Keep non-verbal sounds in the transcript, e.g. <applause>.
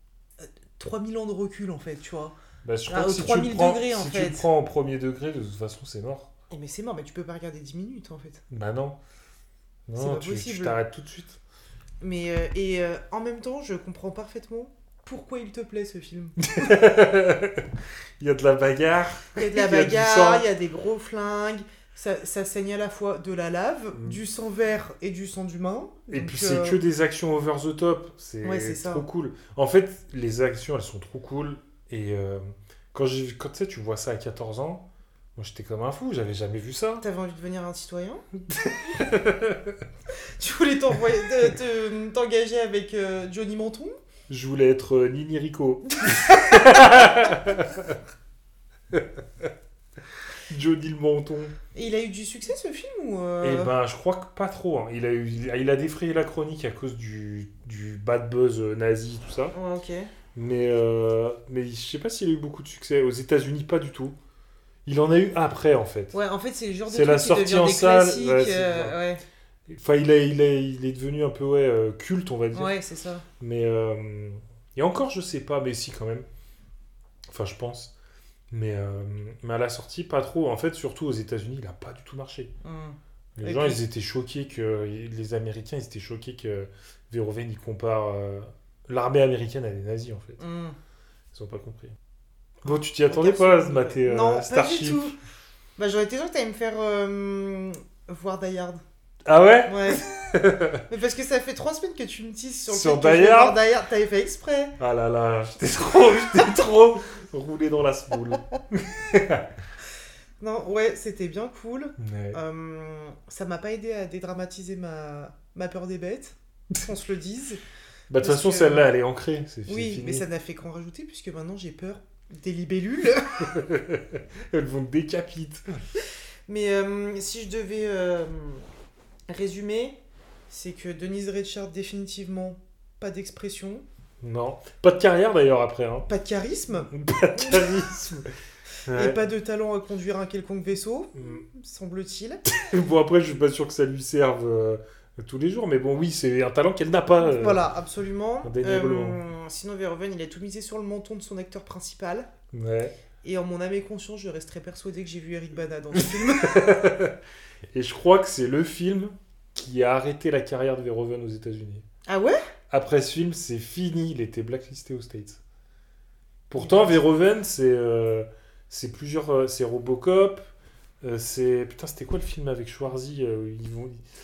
euh, 3000 ans de recul, en fait, tu vois. bah, je Ah, crois que au si tu 3000 le prends- degrés, en si tu fait. le prends en premier degré, de toute façon, c'est mort. Eh, Mais c'est mort, mais tu peux pas regarder 10 minutes, en fait. Bah non. C'est Non, pas tu- tu possible. t'arrêtes tout de suite. <laughs> Mais... euh, et euh, en même temps, je comprends parfaitement pourquoi il te plaît, ce film. Il y a de la bagarre. Il y a de la <laughs> Il y a du bagarre, sang. il y a des gros flingues, Ça, ça saigne à la fois de la lave, Mm. du sang vert et du sang d'humain. Et Donc, puis c'est euh, que des actions over the top, c'est Ouais, c'est ça. trop cool. En fait, les actions, elles sont trop cool. Et euh, quand, j'ai- quand tu sais, tu vois ça à 14 ans, moi j'étais comme un fou, j'avais jamais vu ça. T'avais envie de devenir un citoyen <laughs> Tu voulais t'envoyer- te- te- t'engager avec euh, Johnny Menton Je voulais être euh, Nini Rico. <laughs> Johnny le menton. Et il a eu du succès ce film ou euh, Eh ben, je crois que pas trop. hein. Il, a eu- il a- il a défrayé la chronique à cause du, du bad buzz euh, nazi, tout ça. Ouais, ok. Mais, euh, mais je sais pas s'il a eu beaucoup de succès. Aux États-Unis, pas du tout. Il en a eu après, en fait. Ouais, en fait, c'est le genre de C'est truc la qui sortie devient en des salle, classiques. ouais, c'est euh, ça. ouais, Enfin, il, a, il, a- il est devenu un peu ouais, euh, culte, on va dire. ouais, c'est ça. Mais. euh, et encore, je sais pas, mais si, quand même. Enfin, je pense. Mais, euh, mais à la sortie, pas trop. En fait, surtout aux États-Unis, il a pas du tout marché. Mm. Les Et gens, puis- ils étaient choqués que. Les Américains, ils étaient choqués que Verhoeven, il compare euh, l'armée américaine à des nazis, en fait. Mm. Ils ont pas compris. Bon, tu t'y attendais pas à se mater euh, Non, Starship pas du tout. Bah, j'aurais été sûr que t'allais me faire euh, voir Die Hard. Ah ouais <laughs> Ouais. Mais parce que ça fait trois semaines que tu me tises sur le Sur fait que je Die vais Hard voir Die Hard. T'avais fait exprès. Ah là là, j'étais trop, <laughs> j'étais trop roulé dans la <laughs> smoule. Non, ouais, c'était bien cool. Ouais. Bah, Euh, ça m'a pas aidé à dédramatiser ma, ma peur des bêtes, qu'on se <laughs> le dise. Bah de toute parce façon, que- celle-là, elle est ancrée. C'est c'est Oui, fini. mais ça n'a fait qu'en rajouter, puisque maintenant j'ai peur des libellules. <laughs> Elles vont te décapiter. mais euh, si je devais euh, résumer, c'est que Denise Richard, définitivement, pas d'expression, Non. Pas de carrière d'ailleurs après. Hein. pas de charisme, <laughs> Pas de charisme. et Ouais. pas de talent à conduire un quelconque vaisseau, semble-t-il. Mm. Bon, après, je suis pas sûr que ça lui serve euh, tous les jours, mais bon, oui, c'est un talent qu'elle n'a pas. euh. Voilà, absolument. indéniablement. Euh, sinon, Verhoeven, il a tout misé sur le menton de son acteur principal. Ouais. Et en mon âme et conscience, je resterai persuadé que j'ai vu Eric Bana <laughs> dans ce film. Et je crois que c'est le film qui a arrêté la carrière de Verhoeven aux États-Unis. Ah ouais Après ce film, c'est fini. Il était blacklisté aux States. Pourtant, Verhoeven, c'est euh, c'est plusieurs. euh, c'est Robocop. euh, c'est. Putain, c'était quoi le film avec Schwarzy euh, où ils vont. ils-